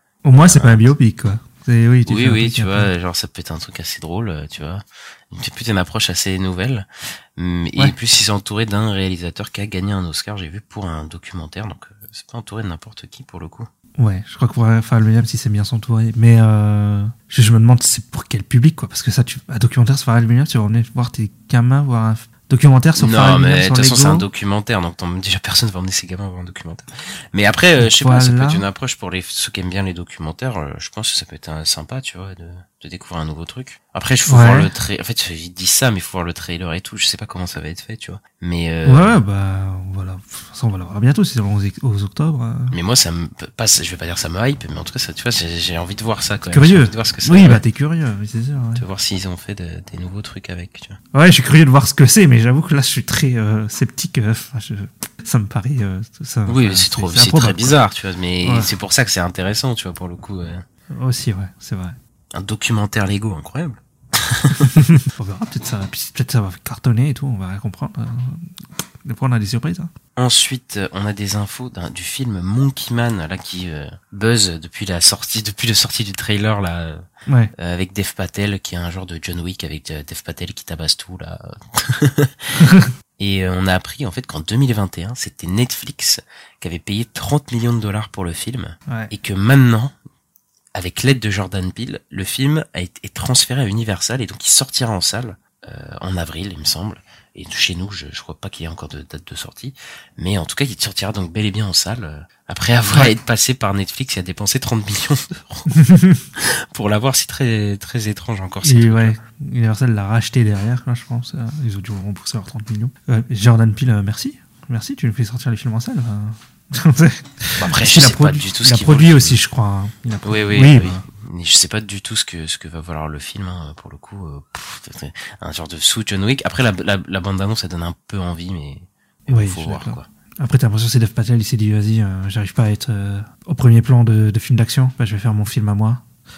Au moins, c'est pas un biopic, quoi. Oui, tu oui, oui, tu peu- vois, genre ça peut être un truc assez drôle, euh, tu vois. C'est plutôt une approche assez nouvelle. Hum, Et Ouais. plus, ils sont entourés d'un réalisateur qui a gagné un Oscar, j'ai vu, pour un documentaire, donc euh, c'est pas entouré de n'importe qui pour le coup. Ouais, je crois que Pharrell Williams, il s'est bien s'entourer. Mais euh, je, je me demande c'est pour quel public, quoi. Parce que ça, tu, un documentaire sur Pharrell Williams, tu vas emmener voir tes gamins voir un documentaire sur non, Pharrell mais Williams de sur toute façon, c'est un documentaire, donc déjà personne va emmener ses gamins voir un documentaire. Mais après, euh, je sais pas, ça peut être une approche pour les ceux qui aiment bien les documentaires. euh, je pense que ça peut être un- sympa, tu vois, de, de découvrir un nouveau truc. Après, il faut Ouais. voir le trailer. En fait, ils disent ça, mais il faut voir le trailer et tout. Je sais pas comment ça va être fait, tu vois. Mais euh, Ouais, bah voilà. Ça, on va le voir bientôt, c'est le 11 11 octobre. euh. Mais moi, ça me passe, je vais pas dire ça me hype, mais en tout cas, ça, tu vois, j'ai envie de voir ça quand même. Curieux. J'ai envie de voir ce que ça Oui, va- bah t'es curieux, c'est sûr. ouais. de voir s'ils ont fait de- des nouveaux trucs avec, tu vois. Ouais, je suis curieux de voir ce que c'est, mais j'avoue que là, je suis très euh, sceptique. euh, enfin, je- Ça me paraît. euh, ça, Oui, c'est trop, c'est très bizarre, tu vois, mais Ouais. c'est pour ça que c'est intéressant, tu vois, pour le coup. Aussi, ouais, c'est vrai. Un documentaire Lego incroyable. On verra, peut-être ça, peut-être ça va cartonner et tout, on va rien comprendre. euh. Des fois, on a des surprises. hein. Ensuite, euh, on a des infos du film Monkey Man, là, qui euh, buzz depuis la sortie, depuis la sortie du trailer, là, euh, Ouais. avec Dev Patel, qui est un genre de John Wick avec euh, Dev Patel qui tabasse tout, là. Et euh, on a appris, en fait, qu'en 2021, c'était Netflix qui avait payé 30 millions de dollars pour le film, Ouais. et que maintenant, avec l'aide de Jordan Peele, le film a été transféré à Universal, et donc il sortira en salle, euh, en avril, il me semble. Et chez nous, je, je crois pas qu'il y ait encore de date de sortie. Mais en tout cas, il sortira donc bel et bien en salle. euh, Après avoir Ouais. été passé par Netflix et a dépensé 30 millions d'euros pour l'avoir, c'est très très étrange encore. Et ouais, Universal l'a racheté derrière, quoi, je pense. Euh, Ils ont dû rembourser leurs 30 millions. Ouais, Jordan Peele, euh, merci. Merci, tu nous fais sortir les films en salle. enfin. Après, je a sais pas produit, du tout ce a qu'il produit vaut le aussi, je crois. hein. A Oui, produit- oui, oui. je sais pas du tout ce que ce que va valoir le film hein, pour le coup. euh, un genre de sous John Wick. Après la, bande annonce, ça donne un peu envie, mais il faut voir quoi. Après, t'as l'impression que c'est Dev Patel, il s'est dit, vas-y, euh, j'arrive pas à être euh, au premier plan de, film d'action, bah, je vais faire mon film à moi.